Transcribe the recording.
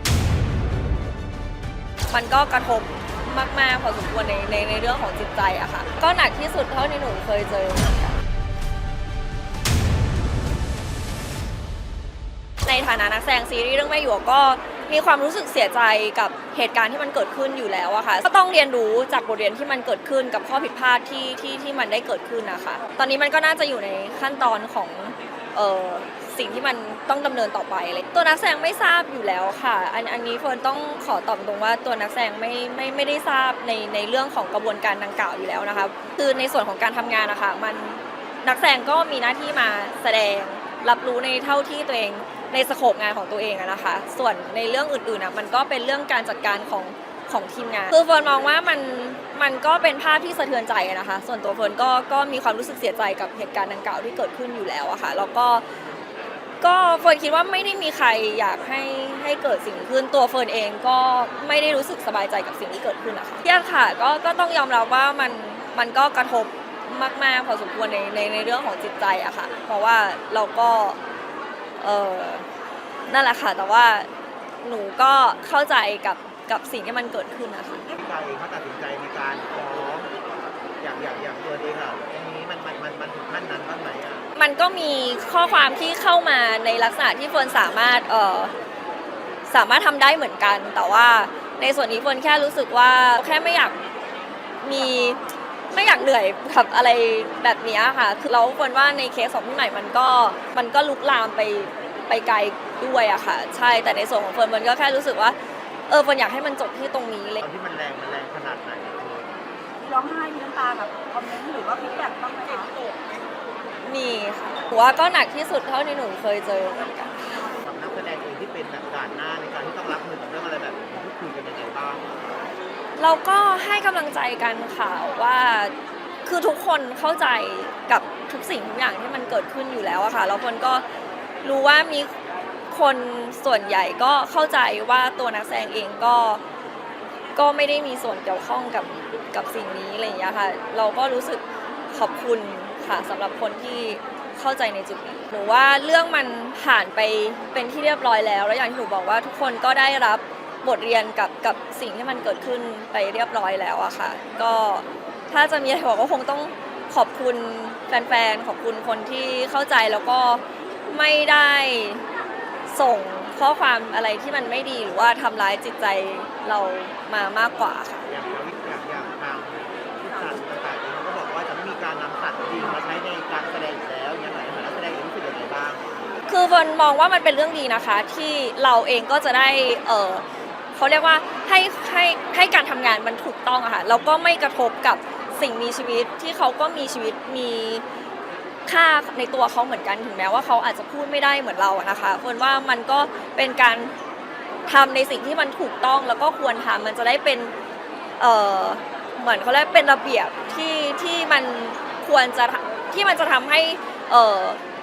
มันก็กระทบมาก ๆ พอสมควรในในในเรื่องของจิตใจอะค่ะ ก็หนักที่สุดเท่าที่หนูเคยเจอมือนกันในฐานะนักแสดงซีรีส์เรื่องแม่หยวกก็ มีความรู้สึกเสียใจกับเหตุการณ์ที่มันเกิดขึ้นอยู่แล้วอะค่ะ ก็ต้องเรียนรู้จากบทเรียนที่มันเกิดขึ้นกับข้อผิดพลาดที่ที่ที่มันได้เกิดขึ้นนะคะ ตอนนี้มันก็น่าจะอยู่ในขั้นตอนของเอ่อสิ่งที่มันต้องดำเนินต่อไปเลยตัวนักแสดงไม่ทราบอยู่แล้วค่ะ อันอันนี้เฟิร์นต้องขอตอบตรงว่าตัวนักแสดงไม่ไม่ไม่ได้ทราบในในเรื่องของกระบวนการดังกล่าวอยู่แล้วนะคะ คือในส่วนของการทำงานนะคะมันนักแสดงก็มีหน้าที่มาแสดงรับรู้ในเท่าที่ตัวเอง ในสโคปงานของตัวเองอะนะคะ ส่วนในเรื่องอื่นๆอะมันก็เป็นเรื่องการจัดการของของทีมงาน คือเฟิร์นมองว่ามันมันก็เป็นภาพที่สะเทือนใจนะคะ ส่วนตัวเฟิร์นก็ก็มีความรู้สึกเสียใจกับเหตุการณ์ดังกล่าวที่เกิดขึ้นอยู่แล้วอะค่ะ แล้วก็ก็เฟิร์นคิดว่าไม่ได้มีใครอยากให้ให้เกิดสิ่งขึ้นตัวเฟิร์นเองก็ไม่ได้รู้สึกสบายใจกับสิ่งที่เกิดขึ้นนะคะเครียดค่ะก็ก็ต้องยอมรับว่ามันมันก็กระทบมากๆพอสมควรในในในเรื่องของจิตใจอะค่ะ เพราะว่าเราก็ เออนั่นแหละค่ะ แต่ว่าหนูก็เข้าใจกับกับสิ่งที่มันเกิดขึ้นนะคะ ใจเขาตัดสินใจในการฟ้องอย่างอย่างอย่างตัวเองอะตรงนี้มันมันมันมันถึงขั้นนั้นบ้างไหมอะมันก็มีข้อความที่เข้ามาในลักษณะที่เฟิร์นสามารถเออสามารถทำได้เหมือนกัน แต่ว่าในส่วนนี้เฟิร์นแค่รู้สึกว่าแค่ไม่อยากมี ไม่อยากเหนื่อยกับอะไรแบบเนี้ยค่ะ คือเราเฟิร์นว่าในเคสของพี่ใหม่มันก็มันก็ลุกลามไปไปไกลด้วยอะค่ะ ใช่แต่ในส่วนของเฟิร์นมันก็แค่รู้สึกว่าเออเฟิร์นอยากให้มันจบที่ตรงนี้เลยตอนที่มันแรงมันแรงขนาดไหนมีร้องไห้มีน้ำตาแบบคอมเมนต์หรือว่าฟีดแบ็กบ้างไหมคะมีค่ะหนูว่าก็หนักที่สุดเท่าที่หนูเคยเจอเหมือนกันกับนักแสดงเองที่เป็นแบบด่านหน้าในการที่ต้องรับมือกับเรื่องอะไรแบบนี้พูดคุยกันยังไงบ้าง เราก็ให้กำลังใจกันค่ะว่าคือทุกคนเข้าใจกับทุกสิ่งทุกอย่างที่มันเกิดขึ้นอยู่แล้วอะค่ะแล้วคนก็รู้ว่ามีคนส่วนใหญ่ก็เข้าใจว่าตัวนักแสดงเองก็ก็ไม่ได้มีส่วนเกี่ยวข้องกับกับสิ่งนี้อะไรอย่างเงี้ยค่ะเราก็รู้สึกขอบคุณค่ะสำหรับคนที่เข้าใจในจุดนี้หนูว่าเรื่องมันผ่านไปเป็นที่เรียบร้อยแล้ว แล้วอย่างที่หนูบอกว่าทุกคนก็ได้รับ บทเรียนกับกับสิ่งที่มันเกิดขึ้นไปเรียบร้อยแล้วอะค่ะ ก็ถ้าจะมีอะไรบอกก็คงต้องขอบคุณแฟนๆ ขอบคุณคนที่เข้าใจแล้วก็ไม่ได้ส่งข้อความอะไรที่มันไม่ดีหรือว่าทำร้ายจิตใจเรามามากกว่าค่ะ อย่างวิทอย่างอย่างทางผู้จัดต่างๆเองเขาก็บอกว่าจะไม่มีการนำสัตว์จริงมาใช้ในการแสดงอยู่แล้วอย่างไรฐานะนักแสดงเองรู้สึกยังไงบ้าง คือเฟิร์นมองว่ามันเป็นเรื่องดีนะคะที่เราเองก็จะได้เออ เขาเรียกว่าให้ให้ให้การทำงานมันถูกต้องอะค่ะแล้วก็ไม่กระทบกับสิ่งมีชีวิตที่เขาก็มีชีวิตมีค่าในตัวเขาเหมือนกันถึงแม้ว่าเขาอาจจะพูดไม่ได้เหมือนเราอะนะคะเฟิร์นว่ามันก็เป็นการทำในสิ่งที่มันถูกต้องแล้วก็ควรทำมันจะได้เป็นเออเหมือนเขาเรียกเป็นระเบียบที่ที่มันควรจะที่มันจะทำให้เออ